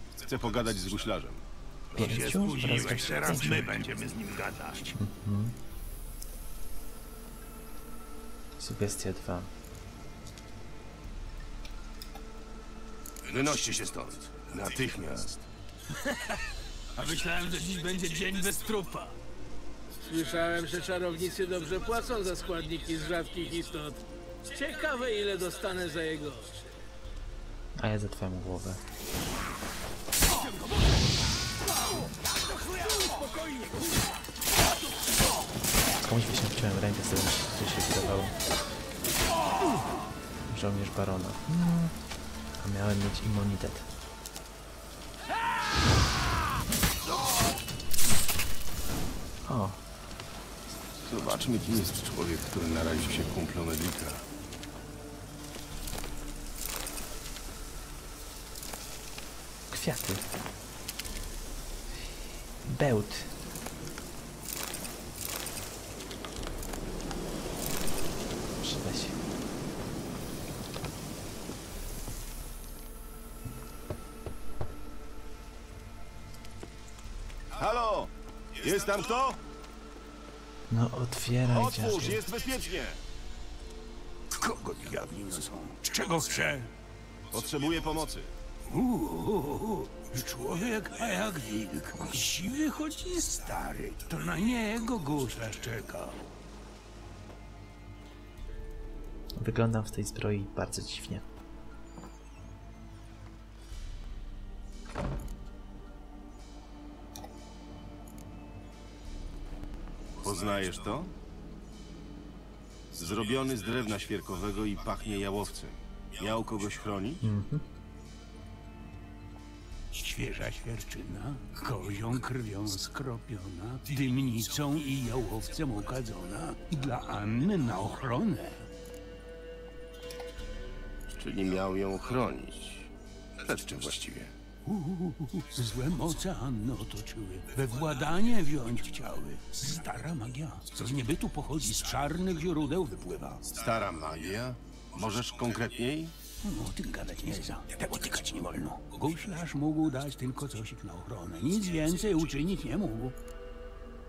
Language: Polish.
Chcę pogadać z guślarzem. Pięciu? Spóźniłeś, teraz my będziemy z nim gadać. Sugestia 2. Wynoście się stąd. Natychmiast. A myślałem, że dziś będzie dzień bez trupa. Słyszałem, że czarownicy dobrze płacą za składniki z rzadkich istot. Ciekawe, ile dostanę za jego oczy. A ja za twoją głowę. Komuś wyświadczyłem rękę, z tego co się wydawało. Żołnierz barona. A miałem mieć immunitet. O, Zobaczmy, kim jest człowiek, który naraził się kumplom Edrika. Kwiaty. Bełt. Przyda się. Halo! Jest tam kto? No otwieraj Otwórz, jest bezpiecznie! Kogo diabli są? Czego chce? Potrzebuję pomocy. Uuu, człowiek, a jak wilk. Siwy, choć i stary. To na niego guślarz czeka. Wyglądam w tej zbroi bardzo dziwnie. Poznajesz to? Zrobiony z drewna świerkowego i pachnie jałowcem. Miał kogoś chronić? Świeża świerczyna, kozią krwią skropiona, dymnicą i jałowcem okadzona. Dla Anny na ochronę. Czyli miał ją chronić. Przed czym właściwie? Uuu, złe moce Anny otoczyły, we władanie wziąć chciały. Stara magia, co z niebytu pochodzi, z czarnych źródeł wypływa. Stara magia? Możesz konkretniej? No, o tym gadać nie za. Tego tykać nie wolno. Guślarz mógł dać tylko cosik na ochronę. Nic więcej uczynić nie mógł.